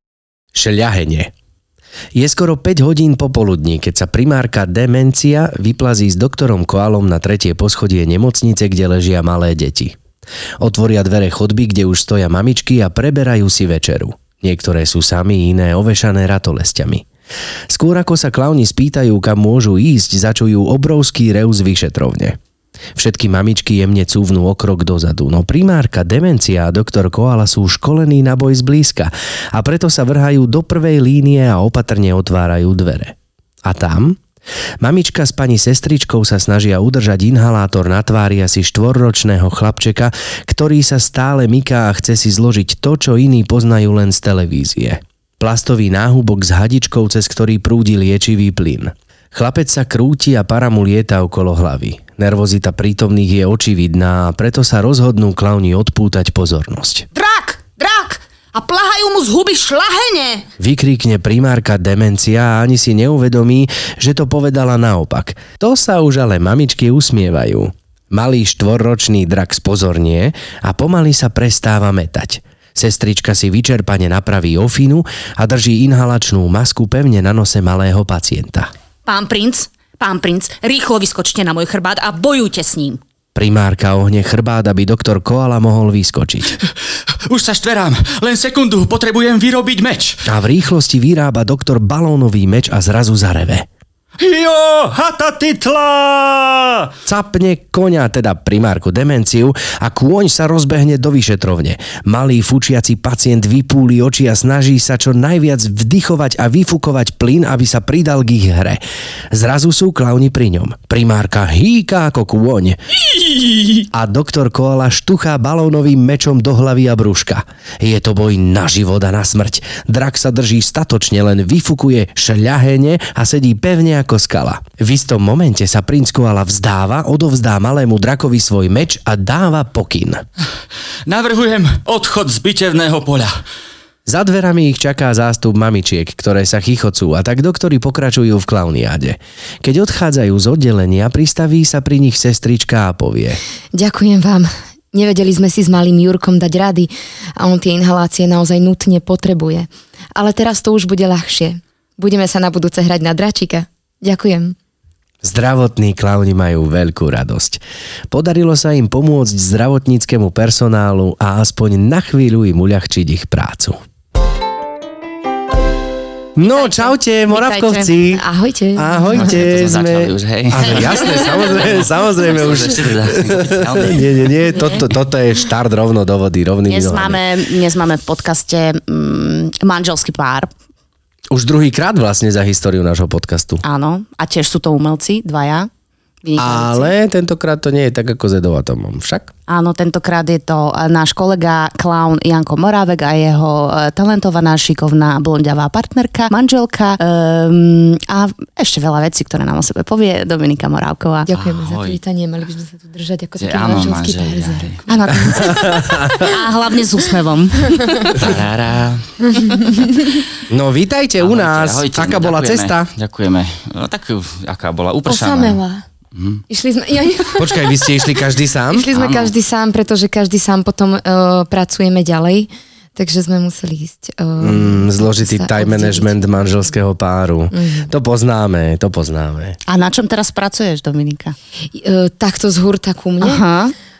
Šľahenie. Je skoro 5 hodín popoludní, keď sa primárka Demencia vyplazí s doktorom Koalom na tretie poschodie nemocnice, kde ležia malé deti. Otvoria dvere chodby, kde už stoja mamičky a preberajú si večeru. Niektoré sú sami, iné ovešané ratolestiami. Skôr ako sa klauni spýtajú, kam môžu ísť, začujú obrovský rev z vyšetrovne. Všetky mamičky jemne cúvnú o dozadu, no primárka, demencia a doktor Koala sú školení na boj zblízka a preto sa vrhajú do prvej línie a opatrne otvárajú dvere. A tam? Mamička s pani sestričkou sa snažia udržať inhalátor na tvári asi štvorročného chlapčeka, ktorý sa stále myká a chce si zložiť to, čo iní poznajú len z televízie. Plastový náhubok s hadičkou, cez ktorý prúdi liečivý plyn. Chlapec sa krúti a para mu lieta okolo hlavy. Nervozita prítomných je očividná a preto sa rozhodnú klauni odpútať pozornosť. Drak! Drak! A plahajú mu z huby šlahene! Vykríkne primárka demencia a ani si neuvedomí, že to povedala naopak. To sa už ale mamičky usmievajú. Malý štvorročný drak spozornie a pomaly sa prestáva metať. Sestrička si vyčerpane napraví ofinu a drží inhalačnú masku pevne na nose malého pacienta. Pán princ, pán princ, rýchlo vyskočte na môj chrbát a bojujte s ním. Primárka ohne chrbát, aby doktor Koala mohol vyskočiť. Už sa štverám, len sekundu, potrebujem vyrobiť meč. A v rýchlosti vyrába doktor balónový meč a zrazu zareve. Jo, hatatitla! Capne konia, teda primárku demenciu a kôň sa rozbehne do vyšetrovne. Malý fučiaci pacient vypúli oči a snaží sa čo najviac vdychovať a vyfukovať plyn, aby sa pridal k ich hre. Zrazu sú klauni pri ňom. Primárka hýka ako kôň. A doktor Koala štuchá balónovým mečom do hlavy a brúška. Je to boj na život a na smrť. Drak sa drží statočne, len vyfukuje šľahene a sedí pevne ako skala. V istom momente sa princ Koala vzdáva, odovzdá malému drakovi svoj meč a dáva pokyn. Navrhujem odchod z bitevného poľa. Za dverami ich čaká zástup mamičiek, ktoré sa chichocú a tak doktori pokračujú v klauniáde. Keď odchádzajú z oddelenia, pristaví sa pri nich sestrička a povie. Ďakujem vám. Nevedeli sme si s malým Jurkom dať rady a on tie inhalácie naozaj nutne potrebuje. Ale teraz to už bude ľahšie. Budeme sa na budúce hrať na dračika. Ďakujem. Zdravotní klauni majú veľkú radosť. Podarilo sa im pomôcť zdravotníckému personálu a aspoň na chvíľu im uľahčiť ich prácu. No, čaute, Moravkovci. Ahojte. Ahojte, To sme sme... začali už, hej. Áno, jasné, samozrejme, samozrejme už... Nie, nie, nie, toto, toto je štart rovno do vody, rovný Dnes máme, dnes máme v podcaste mm, manželský pár. Už druhýkrát vlastne za históriu nášho podcastu. Áno. A tiež sú to umelci, dvaja. Vynikajúci. Ale tentokrát to nie je tak ako s Edou a Tomom. Však? Áno, tentokrát je to e, náš kolega clown Janko Morávek a jeho e, talentovaná, šikovná, blondiavá partnerka, manželka um, a ešte veľa vecí, ktoré nám o sebe povie Dominika Morávková. Ďakujeme za to Ahoj. vítanie, mali by sme sa tu držať ako taký manželský pár za hej. ruku. Áno. A hlavne s úsmevom. No vítajte u Ahojte, nás. ahojte, Aká bola ďakujeme, cesta? Ďakujeme. No, tak aká bola upršaná. Osamela. Išli sme, ja, Počkaj, vy ste išli každý sám? išli sme Áno. každý sám, pretože každý sám potom uh, pracujeme ďalej. Takže sme museli ísť. Uh, Mm, zložitý time oddeliť. management manželského páru. To poznáme, to poznáme. A na čom teraz pracuješ, Dominika? Uh, takto z hurta ku mne. Aha.